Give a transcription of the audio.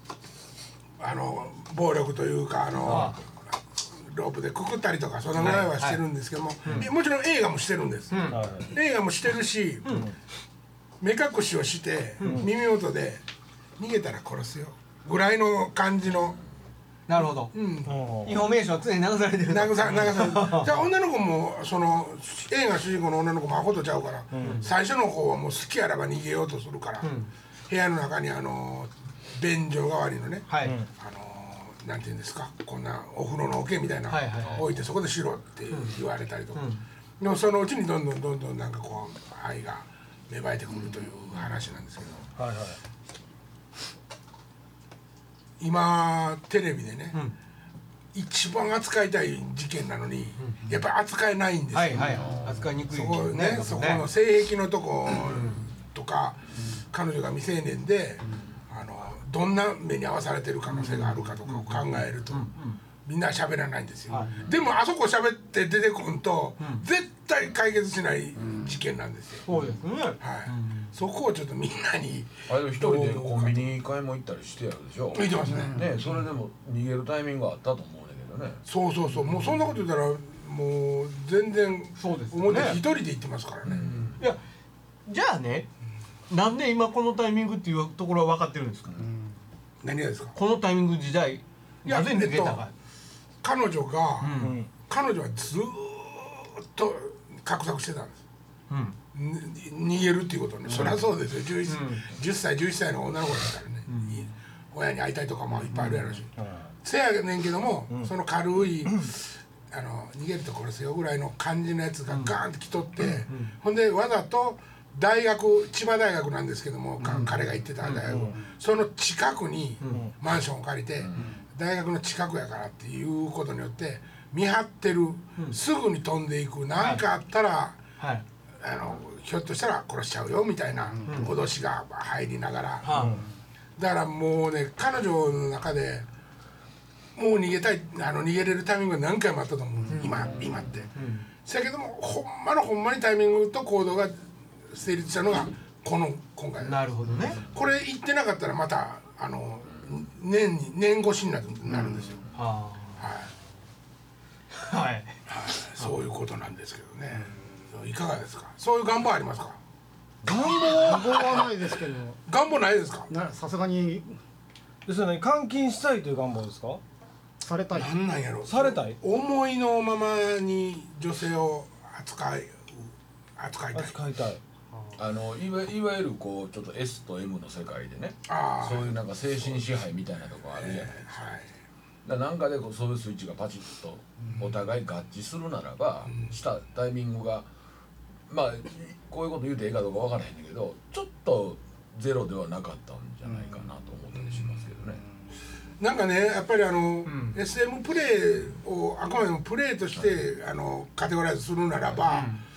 あの暴力というかあのロープでくくったりとかそのぐらいはしてるんですけども、えもちろん映画もしてるんです、映画もしてるし、目隠しをして、耳元で「逃げたら殺すよ」ぐらいの感じの。なるほどうんうんインフォメーションは常に流されてる慰 さじゃあ女の子もその映画主人公の女の子もアホとちゃうから、最初の方はもう好きあらば逃げようとするから、部屋の中にあの便所代わりのね、はいあのなんていうんですかこんなお風呂の桶みたいな、はいはいはい置いてそこでしろって言われたりとか、でもそのうちにどんどんどんどんなんかこう愛が芽生えてくるという話なんですけどはいはい今テレビでね、一番扱いたい事件なのに、やっぱり扱えないんですよ、はいはい扱いにくいそこねそこの性癖のとことか、彼女が未成年で、あのどんな目に遭わされてる可能性があるかとかを考えると、みんな喋らないんですよ、でもあそこ喋って出てこんと、絶対解決しない事件なんですよ、そうですねはい、そこをちょっとみんなにあれでも一人でコンビニ買い物行ったりしてやるでしょ見てますね、ねそれでも逃げるタイミングがあったと思うんだけどねそうそうそうもうそんなこと言ったらもう全然そうですよね表一人で行ってますからね、いやじゃあねなんで今このタイミングっていうところは分かってるんですかね何がですかこのタイミング時代なぜ逃げたか彼女が、ん彼女はずーっと画策してたんですに逃げるっていうことね、そりゃそうですよ 10,、10歳11歳の女の子だったらね、い親に会いたいとかもいっぱいあるやろし、せやねんけども、その軽い、あの逃げると殺すよぐらいの感じのやつがガーンって来とって、ほんでわざと大学千葉大学なんですけども、か彼が行ってた大学、その近くにマンションを借りて、大学の近くやからっていうことによって見張ってる、すぐに飛んでいく何かあったら、はいあのひょっとしたら殺しちゃうよみたいな脅しが入りながら、あだからもうね彼女の中でもう逃げたいあの逃げれるタイミングが何回もあったと思う、今今って。せやけどもほんまのほんまにタイミングと行動が成立したのがこの今回なるほどねこれ言ってなかったらまたあの年に年越しになるなるんですよ、ははい、あはいそういうことなんですけどね、いかがですかそういう願望ありますか願望はないですけど願望ないですかなさすがにですよね監禁したいという願望ですかされたいなんなんやろされたい思いのままに女性を扱い扱いたい扱いたいあのいわいわゆるこうちょっと S と M の世界でねああそういうなんか精神支配みたいなとこあるじゃないですかはいだからなんかでこうそういうスイッチがパチッとお互い合致するならば、したタイミングがまあこういうこと言うてええかどうかわからへんねんけどちょっとゼロではなかったんじゃないかなと思ったりしますけどね。なんかねやっぱりあの、SM プレーをあくまでもプレーとして、あのカテゴライズするならば、